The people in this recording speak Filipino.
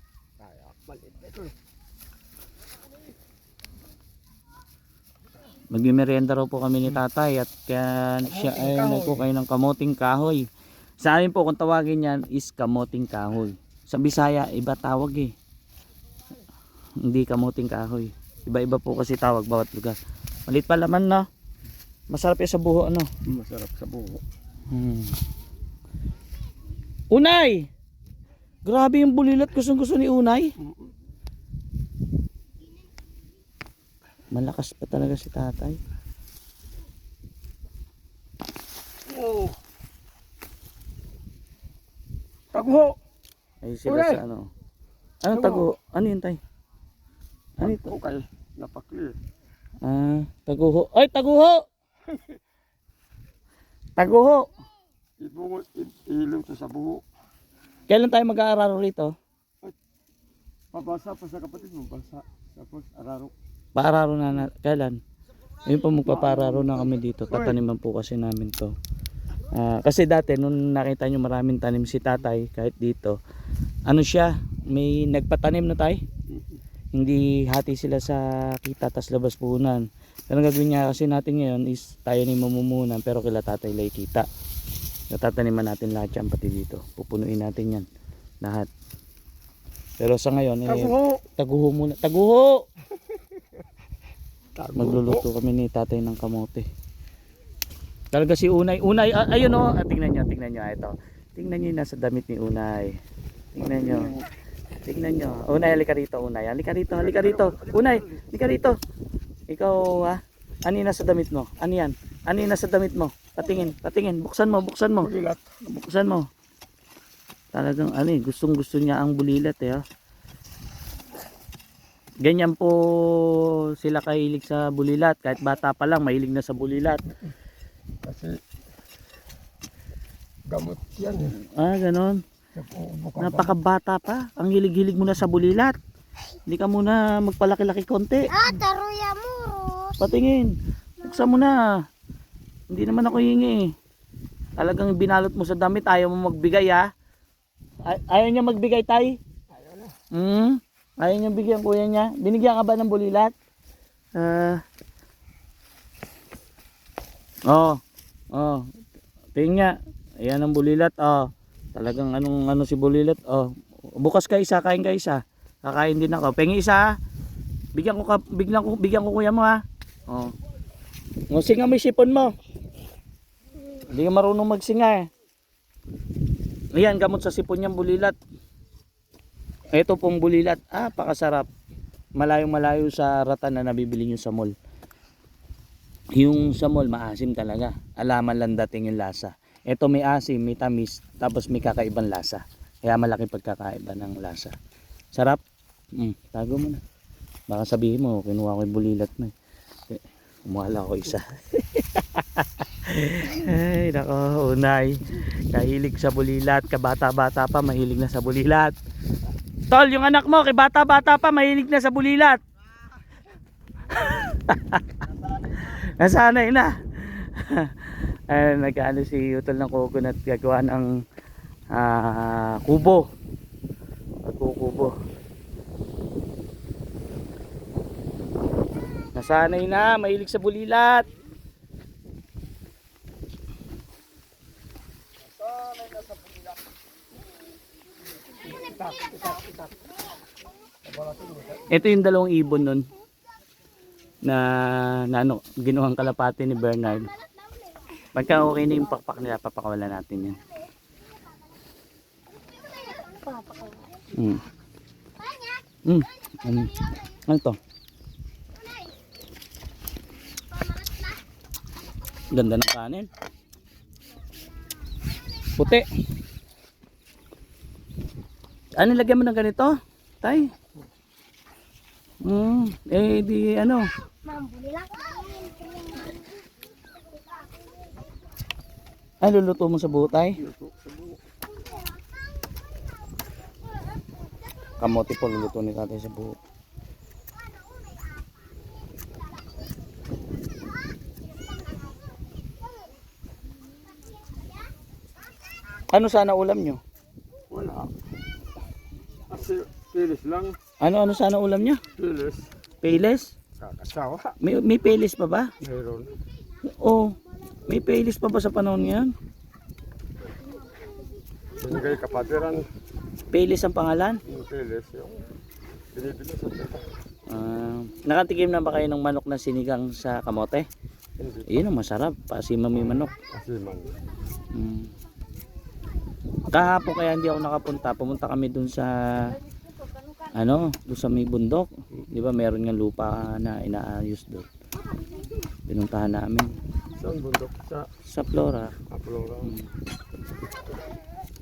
Kaya, maliit na ito. Magmimerienda raw po kami ni tatay at kaya siya ay nagkukay ng kamoting kahoy. Sa amin po kung tawagin yan is kamoting kahoy. Sa Bisaya iba tawag eh. Hindi kamoting kahoy. Iba-iba po kasi tawag bawat lugar. Malit pa laman na. Masarap yan sa buho ano. Masarap sa buho. Hmm. Unay! Grabe yung bulilat gustong gusto ni Unay. Malakas pa talaga si tatay. Oo. Tagho! Ay sila sa ano. Anong tago? Ano yun tay? Ano ito? Ukal. Napakil. Ah, taguho. Ay, taguho! taguho! Ibungot, ilong to sa buho. Kailan tayo mag-aararo rito? Pabasa pa sa kapatid mo. Basa. Tapos araro. Paararo na, na kailan? Ayun po magpapararo na kami dito. Tataniman po kasi namin to. Ah, kasi dati nung nakita nyo maraming tanim si tatay kahit dito. Ano siya? May nagpatanim na tayo? Hindi hati sila sa kita tas labas puhunan. Pero ang gagawin niya kasi natin ngayon is tayo ni mamumunan pero kila tatay lay kita. Natataniman natin lahat yan pati dito. Pupunuin natin yan. Lahat. Pero sa ngayon, eh, Tagho! taguho muna. Taguho! Magluluto kami ni tatay ng kamote. Talaga si Unay. Unay, ah, ayun o. Ah, tingnan nyo, tingnan nyo. Ah, Ito. Tingnan nyo yung nasa damit ni Unay. Tingnan nyo. Tingnan nyo. Unay, halika rito, Unay. Halika rito, halika rito. Unay, halika rito. Ikaw, ah. Ano yung nasa damit mo? Ano yan? Ano yung nasa damit mo? Patingin, patingin. Buksan mo, buksan mo. Bulilat. Buksan mo. Talagang ano eh, gustong gusto niya ang bulilat eh. ah. Ganyan po sila kahilig sa bulilat. Kahit bata pa lang, mahilig na sa bulilat. Kasi gamot yan eh. Ah, ganon. Napakabata pa. Ang hilig-hilig mo na sa bulilat. Hindi ka muna magpalaki-laki konti. Ah, taruya mo. Patingin. Buksan mo na. Hindi naman ako hingi. Talagang binalot mo sa damit. Ayaw mo magbigay ha. Ay- ayaw niya magbigay tay. Ayaw na. Hmm? Ayaw niya bigyan kuya niya. Binigyan ka ba ng bulilat? Ah. oh. Oh. Tingnan nga. Ayan ang bulilat. Oh. Talagang anong ano si bulilat. Oh. Bukas ka isa, kain ka isa. Kakain din ako. Pengi isa ha. Bigyan ko ka, bigyan ko, bigyan ko kuya mo ha. Oh. O, singa mo yung sipon mo. Hindi ka marunong magsinga eh. Ayan, gamot sa sipon niyang bulilat. Ito pong bulilat. Ah, pakasarap. Malayong malayo sa ratan na nabibili nyo sa mall. Yung sa mall, maasim talaga. Alaman lang dating yung lasa. Ito may asim, may tamis, tapos may kakaibang lasa. Kaya malaki pagkakaiba ng lasa. Sarap. Mm, tago mo na. Baka sabihin mo, kinuha ko yung bulilat mo. eh. Umuhala ko isa. Ay, nako, unay. Kahilig sa bulilat. Kabata-bata pa, mahilig na sa bulilat. Tol, yung anak mo, kay bata-bata pa, mahilig na sa bulilat. Nasanay na. Ay, nag-ano si Utol ng coconut gagawa ng ah, kubo. Pagkukubo. Nasanay na, mahilig sa bulilat. Ito yung dalawang ibon nun na, na ano, ginuhang kalapati ni Bernard. Pagka okay na yung pakpak nila, papakawalan natin yan. Mm. Mm. Ano, ano to? Ganda ng kanin. Puti. Ano lagyan mo ng ganito? Tay? Mm, eh di ano? Ay luluto mo sa buo tay? Kamote po luluto ni tatay sa buo. Ano sana ulam nyo? Wala. Kasi pilis lang. Ano ano sana ulam niya? Pilis. Payless? Kakasawa. May may payless pa ba? Mayroon. Oo. May payless pa ba sa panahon ngayon? Binigay kapatiran. Payless ang pangalan? Yung pilis. Yung binibili sa tita. Ah, nakatikim na ba kayo ng manok na sinigang sa kamote? Hindi. Iyon ang masarap. Pasimam yung manok. Kasi man. Mm. Kahapon kaya hindi ako nakapunta. Pumunta kami dun sa ano, dun sa may bundok. 'Di ba meron nga lupa na inaayos doon. Pinuntahan namin Saan bundok? Sa sa Flora. Apolong lang.